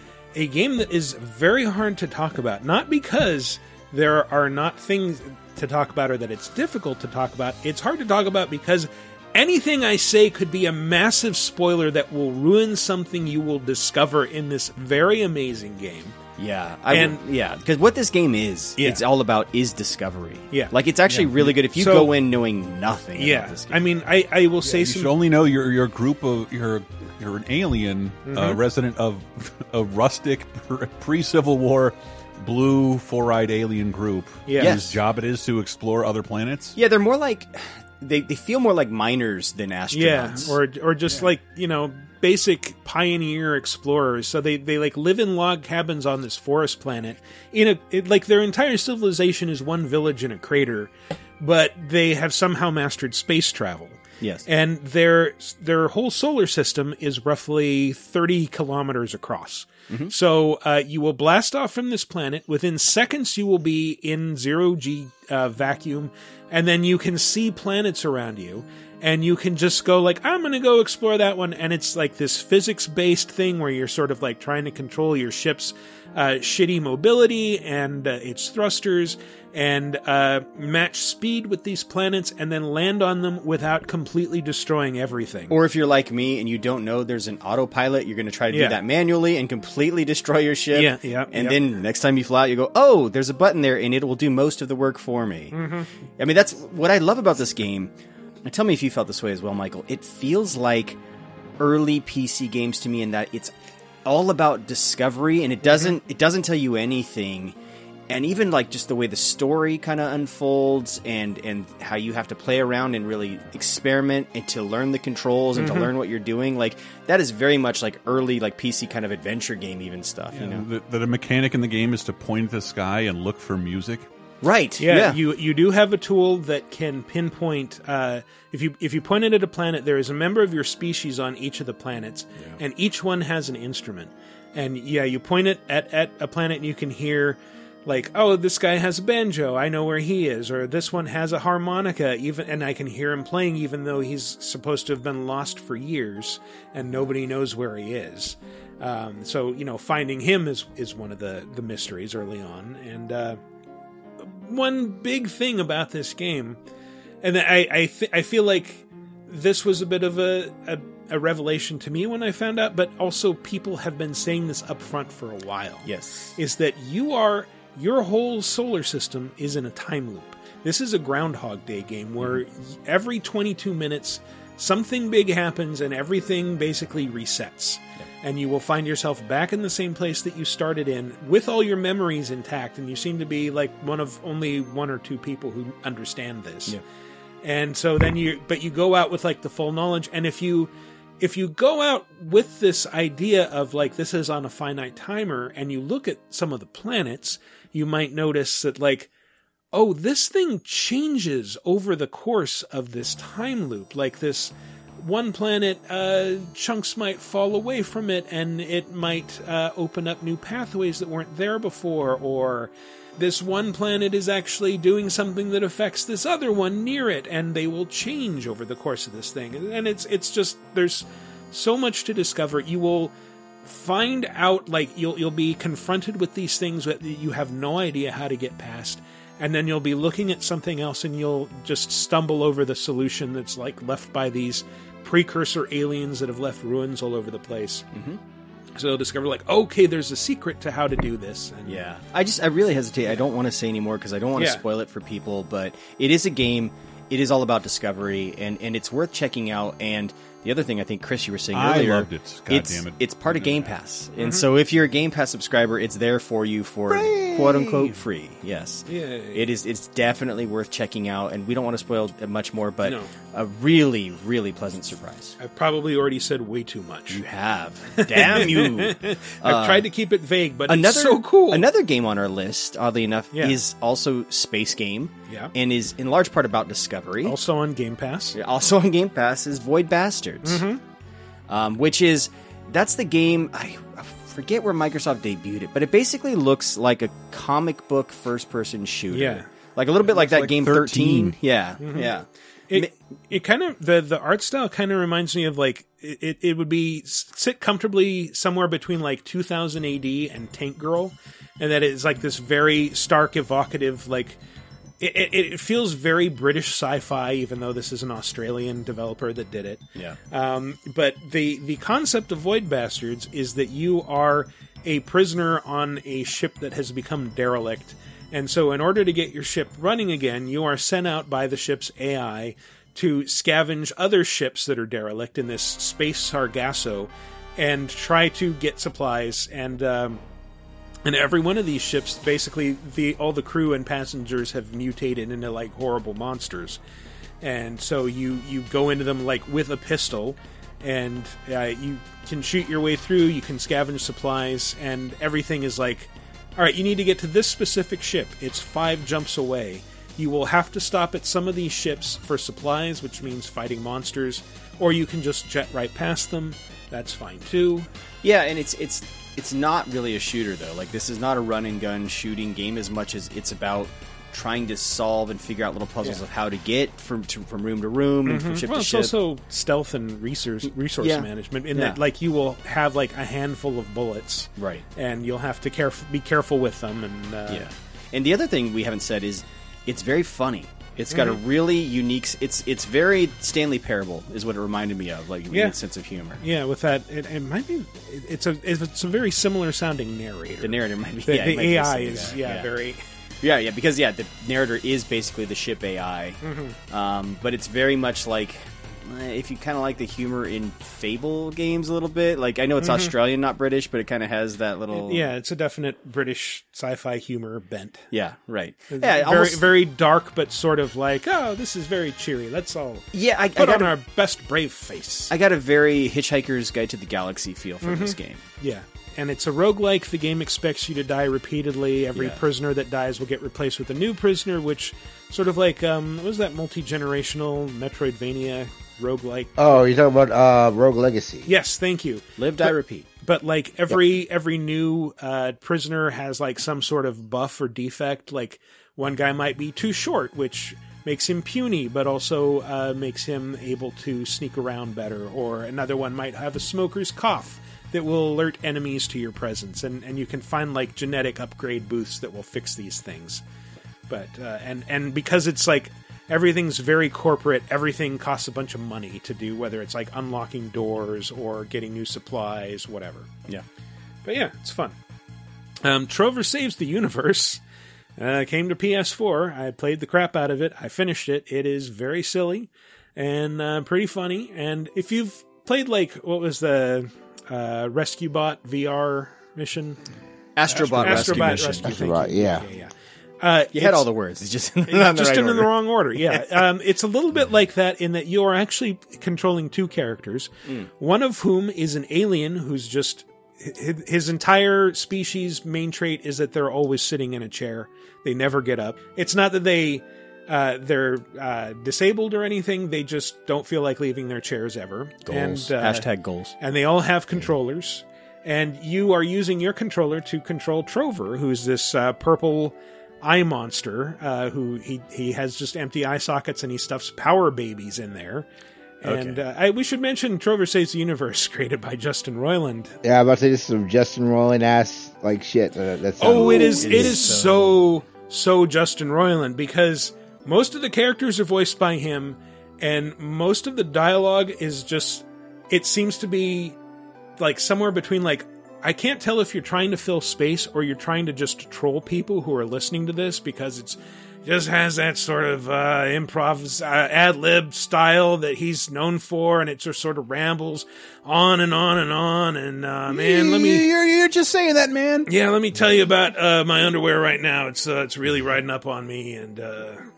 a game that is very hard to talk about. Not because there are not things to talk about or that it's difficult to talk about. It's hard to talk about because anything I say could be a massive spoiler that will ruin something you will discover in this very amazing game. Yeah, I And- would- yeah, because what this game is, Yeah. it's all about is discovery. Yeah. like it's actually Yeah. really good if you So- go in knowing nothing. Yeah, about this game. I mean, I, I will say you some should only know you're you're a group of you're you're an alien, uh, Mhm. resident of a rustic pre Civil War blue four eyed alien group. Yeah. whose Yes. job it is to explore other planets. yeah, they're more like they they feel more like miners than astronauts. Yeah, or or just like you know basic pioneer explorers. So they they like live in log cabins on this forest planet. In a it, like their entire civilization is one village in a crater, but they have somehow mastered space travel. Yes. and their their whole solar system is roughly thirty kilometers across. Mm-hmm. So uh, you will blast off from this planet. Within seconds, you will be in zero g uh, vacuum, and then you can see planets around you, and you can just go like, "I'm going to go explore that one." And it's like this physics based thing where you're sort of like trying to control your ship's uh, shitty mobility and uh, its thrusters, and uh, match speed with these planets, and then land on them without completely destroying everything. Or if you're like me and you don't know there's an autopilot, you're going to try to Yeah. do that manually and completely destroy your ship. Yeah, yeah, And yeah. then next time you fly out, you go, oh, there's a button there and it will do most of the work for me. Mhm. I mean, that's what I love about this game. And tell me if you felt this way as well, Michael. It feels like early PC games to me in that it's all about discovery and it doesn't it doesn't tell you anything and even like just the way the story kind of unfolds and and how you have to play around and really experiment and to learn the controls and Mhm. to learn what you're doing like that is very much like early like PC kind of adventure game even stuff you know that, that a mechanic in the game is to point at the sky and look for music. Right Yeah, you you do have a tool that can pinpoint uh, if you if you point it at a planet, there is a member of your species on each of the planets, and each one has an instrument. And yeah, you point it at at a planet, and you can hear like, oh, this guy has a banjo, I know where he is, or this one has a harmonica, even, and I can hear him playing, even though he's supposed to have been lost for years, and nobody knows where he is. Um, so you know, finding him is is one of the the mysteries early on, and. Uh, one big thing about this game, and I I, th- I feel like this was a bit of a, a a revelation to me when I found out, but also people have been saying this up front for a while. Yes, is that you are your whole solar system is in a time loop. This is a Groundhog Day game where mm-hmm. every 22 minutes something big happens and everything basically resets. And you will find yourself back in the same place that you started in with all your memories intact. And you seem to be like one of only one or two people who understand this. And so then you, but you go out with like the full knowledge. And if you, if you go out with this idea of like this is on a finite timer and you look at some of the planets, you might notice that like, oh, this thing changes over the course of this time loop. Like this one planet, uh, chunks might fall away from it and it might uh, open up new pathways that weren't there before, or this one planet is actually doing something that affects this other one near it, and they will change over the course of this thing. And it's it's just there's so much to discover. You will find out like you'll you'll be confronted with these things that you have no idea how to get past and then you'll be looking at something else and you'll just stumble over the solution that's like left by these precursor aliens that have left ruins all over the place mm-hmm. so you'll discover like okay there's a secret to how to do this and Yeah, I just I really hesitate. I don't want to say anymore because I don't want to Yeah. spoil it for people. But it is a game. It is all about discovery, and and it's worth checking out. And the other thing I think Chris, you were saying I earlier, loved it. God it's, damn it. It's part of Game Pass, and Mhm. so if you're a Game Pass subscriber, it's there for you for quote unquote free. Yes, Yay. it is. It's definitely worth checking out, and we don't want to spoil it much more, but No. a really really pleasant surprise. I've probably already said way too much. You have. Damn you. I've Uh, tried to keep it vague, but another it's so cool. Another game on our list, oddly enough, Yeah. is also space game. Yeah. and is in large part about discovery. Also on Game Pass. Also on Game Pass is Void Mhm. um, which is that's the game. I, I forget where Microsoft debuted it, but it basically looks like a comic book first person shooter. Yeah. like a little bit like that like game 13. Thirteen. Yeah, Mhm. yeah. It it kind of the the art style kind of reminds me of like it, it, it would be sit comfortably somewhere between like 2000 AD and Tank Girl, and that it's like this very stark, evocative like. It, it, it feels very British sci-fi, even though this is an Australian developer that did it. Yeah. Um, but the the concept of Void Bastards is that you are a prisoner on a ship that has become derelict, and so in order to get your ship running again, you are sent out by the ship's AI to scavenge other ships that are derelict in this space Sargasso, and try to get supplies and. Um, and every one of these ships, basically, the all the crew and passengers have mutated into like horrible monsters, and so you you go into them like with a pistol, and uh, you can shoot your way through. You can scavenge supplies, and everything is like, all right, you need to get to this specific ship. It's five jumps away. You will have to stop at some of these ships for supplies, which means fighting monsters, or you can just jet right past them. That's fine too. Yeah, and it's it's it's not really a shooter though. Like this is not a run and gun shooting game as much as it's about trying to solve and figure out little puzzles Yeah. of how to get from to, from room to room and from Mhm. ship well, to it's ship. also stealth and resource resource Yeah. management. In Yeah. that, like you will have like a handful of bullets, Right. And you'll have to caref- be careful with them. And uh, yeah. And the other thing we haven't said is it's very funny. It's got Mhm. a really unique. It's it's very Stanley Parable is what it reminded me of, like Yeah. sense of humor. yeah, with that, it, it might be. it- It's a it's a very similar sounding narrator. The narrator might be. The, yeah, the it might be AI is guy, yeah, very. Yeah, yeah, because yeah, the narrator is basically the ship AI, Mhm. um, but it's very much like if you kind of like the humor in Fable games a little bit. Like I know it's Mhm. Australian, not British, but it kind of has that little Yeah, it's a definite British sci-fi humor bent. Yeah, right. It's Yeah, very almost- very dark, but sort of like, oh, this is very cheery. Let's all Yeah, I- I put on gotta- our best brave face. I got a very Hitchhiker's Guide to the Galaxy feel for this Mhm. game. Yeah. And it's a roguelike. The game expects you to die repeatedly. Every Yeah. prisoner that dies will get replaced with a new prisoner, which sort of like um what was that multi generational Metroidvania roguelike? Oh, you're talking about uh, Rogue Legacy. Yes, thank you. Live, die, But- repeat. But like every every new uh, prisoner has like some sort of buff or defect. Like one guy might be too short, which makes him puny, but also uh, makes him able to sneak around better. Or another one might have a smoker's cough that will alert enemies to your presence, and and you can find like genetic upgrade booths that will fix these things. But uh, and and because it's like everything's very corporate, everything costs a bunch of money to do, whether it's like unlocking doors or getting new supplies, whatever. Yeah. But yeah, it's fun. Um, Trover Saves the Universe uh, came to PS4. I played the crap out of it. I finished it. It is very silly and uh, pretty funny. And if you've played like what was the uh, Rescue Bot VR mission? Astrobot Rescue Astrobot Mission. Rescue, thank Astrobot, yeah. yeah, yeah. Uh, You had all the words. It's just in the just right in the wrong order. Yeah, um, it's a little bit like that in that you are actually controlling two characters, Mm. one of whom is an alien who's just his, entire species' main trait is that they're always sitting in a chair. They never get up. It's not that they uh, they're uh, disabled or anything. They just don't feel like leaving their chairs ever. Goals. And, uh, Hashtag goals. and they all have controllers. And you are using your controller to control Trover, who's this uh, purple eye monster. Uh, who he he has just empty eye sockets, and he stuffs power babies in there. And uh, I, we should mention Trover Saves the Universe, created by Justin Roiland. Yeah, I'm about to say this is some Justin Roiland ass like shit. Uh, that's Oh, it is. It is so so Justin Roiland because most of the characters are voiced by him, and most of the dialogue is just. It seems to be like somewhere between like I can't tell if you're trying to fill space or you're trying to just troll people who are listening to this because it's just has that sort of uh, improv uh, ad lib style that he's known for, and it just sort of rambles on and on and on. And uh, man, let me You're, you're just saying that, man. yeah, let me tell you about uh, my underwear right now. It's uh, it's really riding up on me, and uh,